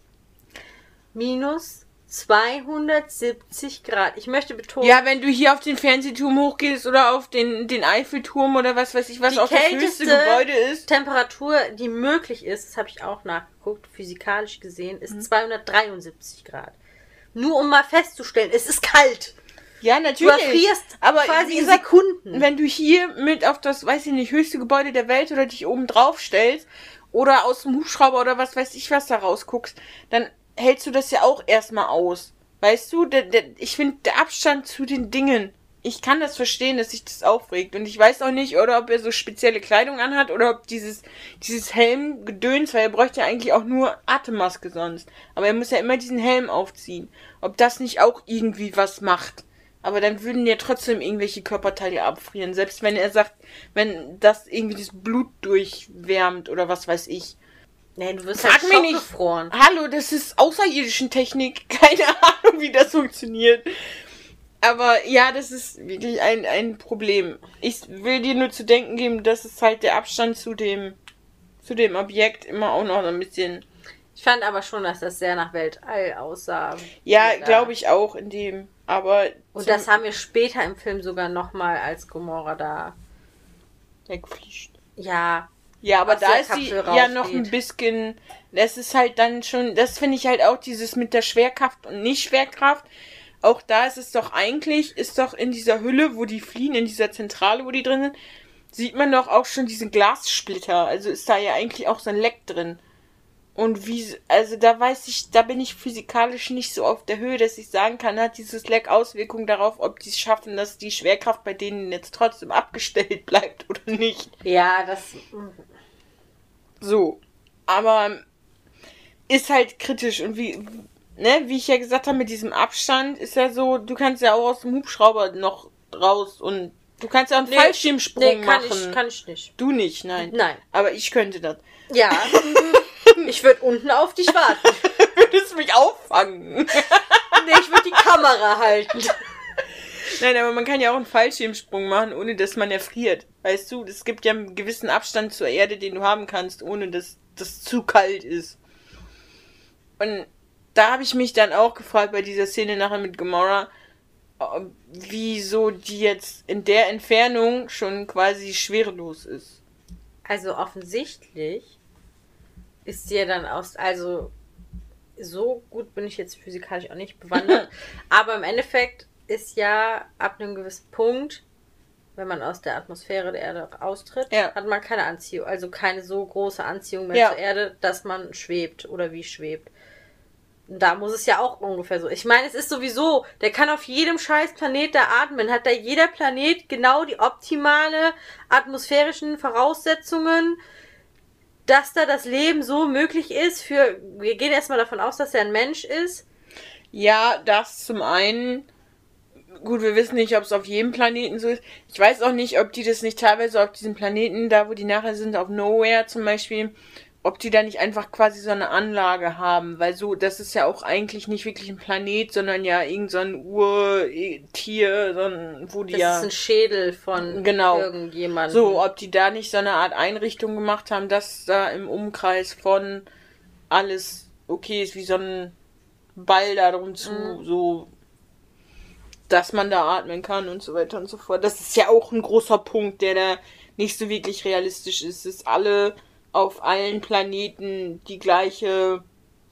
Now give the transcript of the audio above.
Minus 270 Grad. Ich möchte betonen, Ja, wenn du hier auf den Fernsehturm hochgehst oder auf den, den Eiffelturm oder was weiß ich, was Die auch das höchste Gebäude ist. Temperatur, die möglich ist, das habe ich auch nachgeguckt, physikalisch gesehen, ist Mhm. 273 Grad. Nur um mal festzustellen, es ist kalt. Ja, Du natürlich. erfrierst aber quasi in Sekunden. wenn du hier mit auf das, weiß ich nicht, höchste Gebäude der Welt oder dich oben drauf stellst oder aus dem Hubschrauber oder was weiß ich was da rausguckst, dann hältst du das ja auch erstmal aus. Weißt du, der, der, ich finde der Abstand zu den Dingen. Ich kann das verstehen, dass sich das aufregt. Und ich weiß auch nicht, oder ob er so spezielle Kleidung anhat oder ob dieses, dieses Helm-Gedöns, weil er bräuchte ja eigentlich auch nur Atemmaske sonst. Aber er muss ja immer diesen Helm aufziehen. Ob das nicht auch irgendwie was macht. Aber dann würden ja trotzdem irgendwelche Körperteile abfrieren. Selbst wenn er sagt, wenn das irgendwie das Blut durchwärmt oder was weiß ich. Nee, du wirst Frag halt mich nicht. schockgefroren. Hallo, das ist außerirdischen Technik. Keine Ahnung, wie das funktioniert. Aber ja, das ist wirklich ein, ein Problem. Ich will dir nur zu denken geben, dass es halt der Abstand zu dem, zu dem Objekt immer auch noch ein bisschen. Ich fand aber schon, dass das sehr nach Weltall aussah. Ja, glaube ich auch in dem. Aber. Und das haben wir später im Film sogar nochmal, als Gomorra da. wegfliegt. Ja, Ja, aber da ist sie Kapsel ja noch ein rausgeht. bisschen. Das ist halt dann schon. Das finde ich halt auch dieses mit der Schwerkraft und Nicht-Schwerkraft. Auch da ist es doch eigentlich, ist doch in dieser Hülle, wo die fliehen, in dieser Zentrale, wo die drin sind, sieht man doch auch schon diesen Glassplitter. Also ist da ja eigentlich auch so ein Leck drin. Und wie, also da weiß ich, da bin ich physikalisch nicht so auf der Höhe, dass ich sagen kann, hat dieses Leck Auswirkungen darauf, ob die es schaffen, dass die Schwerkraft bei denen jetzt trotzdem abgestellt bleibt oder nicht. ja, das. So. Aber ist halt kritisch und wie, ne, wie ich ja gesagt habe, mit diesem Abstand ist ja so, du kannst ja auch aus dem Hubschrauber noch raus und du kannst ja auch einen Nee, Fallschirmsprung Nee, kann machen. ich, kann ich nicht. Du nicht, nein. Nein. Aber ich könnte das. Ja. ich würde unten auf dich warten. Würdest mich auffangen. Nee, ich würde die Kamera halten. nein, aber man kann ja auch einen Fallschirmsprung machen, ohne dass man erfriert. Weißt du, es gibt ja einen gewissen Abstand zur Erde, den du haben kannst, ohne dass das zu kalt ist. Und da habe ich mich dann auch gefragt bei dieser Szene nachher mit Gamora, wieso die jetzt in der Entfernung schon quasi schwerelos ist. Also offensichtlich ist ja dann aus. Also so gut bin ich jetzt physikalisch auch nicht bewandert. aber im Endeffekt ist ja ab einem gewissen Punkt, wenn man aus der Atmosphäre der Erde austritt, Ja. hat man keine Anziehung. Also keine so große Anziehung mehr Ja. zur Erde, dass man schwebt oder wie schwebt. Da muss es ja auch ungefähr so. Ich meine, es ist sowieso, der kann auf jedem scheiß Planet da atmen. Hat da jeder Planet genau die optimale atmosphärischen Voraussetzungen, dass da das Leben so möglich ist für, wir gehen erstmal davon aus, dass er ein Mensch ist. Ja, das zum einen. Gut, wir wissen nicht, ob es auf jedem Planeten so ist. Ich weiß auch nicht, ob die das nicht teilweise auf diesen Planeten, da wo die nachher sind, auf Nowhere zum Beispiel, ob die da nicht einfach quasi so eine Anlage haben, weil so, das ist ja auch eigentlich nicht wirklich ein Planet, sondern ja irgendein so ein Urtier, so wo die das ja. ist ein Schädel von Genau. irgendjemandem. So, ob die da nicht so eine Art Einrichtung gemacht haben, dass da im Umkreis von alles okay ist, wie so ein Ball da drum zu, Mhm. so, dass man da atmen kann und so weiter und so fort. Das ist ja auch ein großer Punkt, der da nicht so wirklich realistisch ist, dass alle auf allen Planeten die gleiche